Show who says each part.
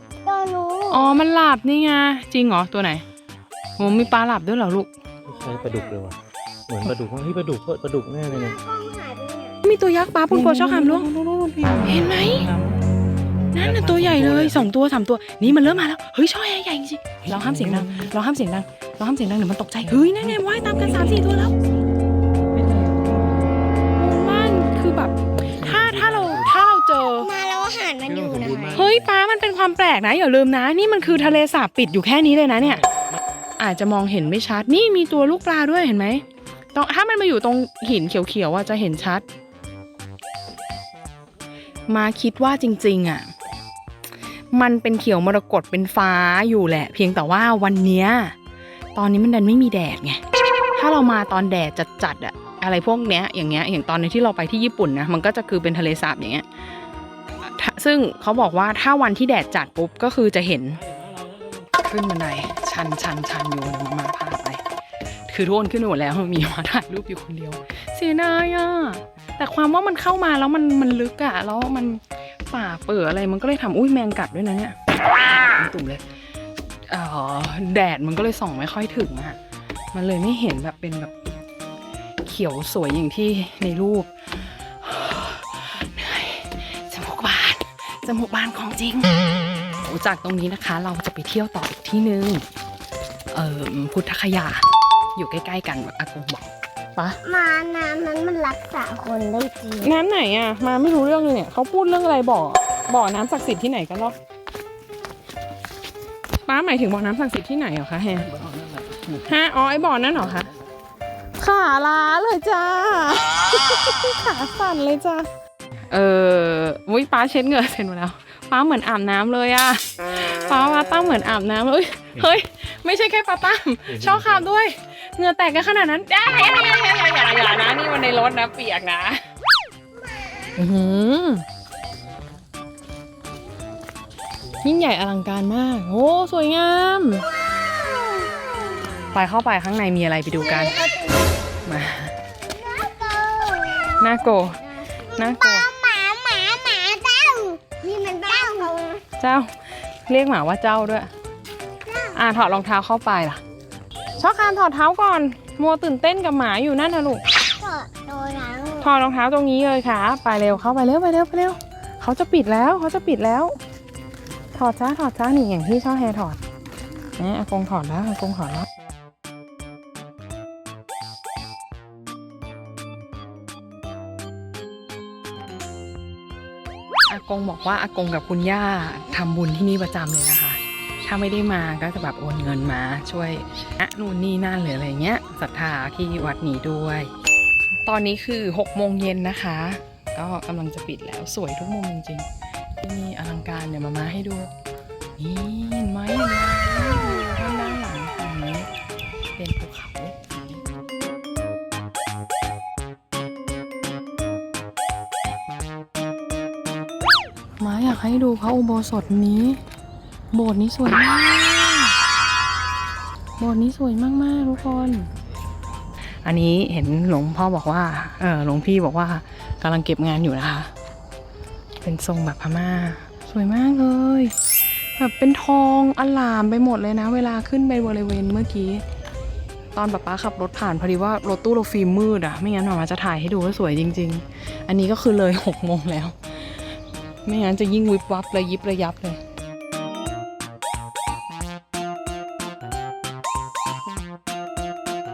Speaker 1: โดนหนู
Speaker 2: อ๋อ มันหลับนี่ไง จริงเหรอ ตัวไหน โหมีปลาหลับด้วยเหรอลูก
Speaker 3: ใช้ปลาดุกเลยว่ะเหมือนปลาดุกว่าที่ปลาดุกปลาดุกแน่เลยเนี่ย
Speaker 1: กล้องหายไปไหน
Speaker 2: มีตัวยักษ์ปลาปุ่นโกชอบคำลูกเห็นไหมนั่นน่ะตัวใหญ่เลยสองตัวสามตัวนี่มันเริ่มมาแล้วเฮ้ยช่อใหญ่จริงๆเราห้ามเสียงดังเราห้ามเสียงดังเราห้ามเสียงดังเดี๋ยวมันตกใจเฮ้ยนั่นไงว่ายตามกันสามสี่ตัวแล้วบ้านคือแบบถ้าถ้าเราถ้าเราเจอ
Speaker 1: มาแล้วอาหารมันอยู่นะคะ
Speaker 2: เฮ้ยป้ามันเป็นความแปลกนะอย่าลืมนะ นี่มันคือทะเลสาบปิดอยู่แค่นี้เลยนะเนี่ย อาจจะมองเห็นไม่ชัด นี่มีตัวลูกปลาด้วยเห็นไหมตรงถ้ามันมาอยู่ตรงหินเขียวๆอะจะเห็นชัด มาคิดว่าจริง ๆ อะ มันเป็นเขียวมรกตเป็นฟ้าอยู่แหละ เพียงแต่ว่าวันเนี้ยตอนนี้มันดันไม่มีแดดไง ถ้าเรามาตอนแดดจัดๆอะอะไรพวกเนี้ยอย่างเงี้ยอย่างตอนนี้ที่เราไปที่ญี่ปุ่นนะมันก็จะคือเป็นทะเลสาบอย่างเงี้ยซึ่งเขาบอกว่าถ้าวันที่แดดจัดปุ๊บก็คือจะเห็น ขึ้นบันไดชันชันชันอยู่มาพาไป คือทุกคนขึ้นไปหมดแล้วมีมาถ่ายรูปอยู่คนเดียว เสียดายอะแต่ความว่ามันเข้ามาแล้วมันมันลึกอะแล้วมันป่าเปิดอะไรมันก็เลยทำอุ้ยแมงกัดด้วยนะเนี่ยตุ่มเลยเออแดดมันก็เลยส่องไม่ค่อยถึงอะมันเลยไม่เห็นแบบเป็นแบบเขียวสวยอย่างที่ในรูปเหนื่อยจมูกบานจมูกบานของจริง โอ้จากตรงนี้นะคะ เราจะไปเที่ยวต่ออีกที่นึง เออพุทธคยา อยู่ใกล้ ๆ กันแบบอากงบอกปะ
Speaker 1: มาน้ำนั้นมันรักษาคนได้จริง
Speaker 2: น้ำไหนอะ มาไม่รู้เรื่องเลยเนี่ยเขาพูดเรื่องอะไรบ่อบ่อน้ำศักดิ์สิทธิ์ที่ไหนกันหรอป้าหมายถึงบ่อน้ำศักดิ์สิทธิ์ที่ไหนเหรอคะแฮฮะอ๋อไอบ่อนั่นเหรอคะขาล้าเลยจ้าขาสั่นเลยจ้าเอออุ้ยป้าเช็ดเหงื่อเสร็จหมดแล้ว ป้าเหมือนอาบน้ำเลยอะป้าป้าป้าเหมือนอาบน้ำเลยเฮ้ยไม่ใช่แค่ป้าป้าชอบขาบด้วยเหงื่อแตกกันขนาดนั้นอย่าอย่าอย่าอย่าอย่าอย่าอย่านะนี่มันในรถนะเปียกนะอือหือยิ่งใหญ่อลังการมาก โอ้สวยงาม ไปเข้าไปข้างในมีอะไรไปดูกัน มาน่าโกรธน่าโก
Speaker 1: เจ้า เรี
Speaker 2: ยกหมาว่าเจ้าด้วย อ่าถอดรองเท้าเข้าไปล่ะชอบคานถอดเท้าก่อน มัวตื่นเต้นกับหมาอยู่นั่นนะลูก
Speaker 1: ก็โดนหลัง
Speaker 2: ถอดรองเท้าตรงนี้เลยค่ะ ไปเร็วเข้าไปเร็วไปเร็วไปเร็ว เขาจะปิดแล้วเขาจะปิดแล้ว ถอดจ้าถอดจ้านี่อย่างที่ช่อแฮร์ถอดนี่อากงถอดแล้วอากงถอดแล้ว อากงบอกว่าอากงกับคุณย่าทำบุญที่นี่ประจำเลยนะคะ ถ้าไม่ได้มาก็จะแบบโอนเงินมาช่วยอะนู่นนี่นั่นหรืออะไรเงี้ยศรัทธาที่วัดนี้ด้วย ตอนนี้คือ6โมงเย็นนะคะ ก็กำลังจะปิดแล้วสวยทุกมุมจริงๆที่นี่อลังการเดี๋ยวมามาให้ดูนี่เห็นไหมนไหมด้านหลังฝั่งนี้เป็นภูเขา ให้ดูพระอุโบสถนี้ โบสถ์นี้สวยมาก โบสถ์นี้สวยมากๆทุกคน อันนี้เห็นหลวงพ่อบอกว่า เออหลวงพี่บอกว่ากำลังเก็บงานอยู่นะคะ เป็นทรงแบบพม่า สวยมากเลยแบบเป็นทองอลามไปหมดเลยนะ เวลาขึ้นไปบริเวณเมื่อกี้ ตอนป๊าป๊าขับรถผ่านพอดีว่ารถตู้เราฟิล์มมืดอะไม่งั้นหมาจะถ่ายให้ดูว่าสวยจริง ๆ อันนี้ก็คือเลยหกโมงแล้ว ไม่งั้นจะยิ่งวิบวับเลยยิบระยับเลย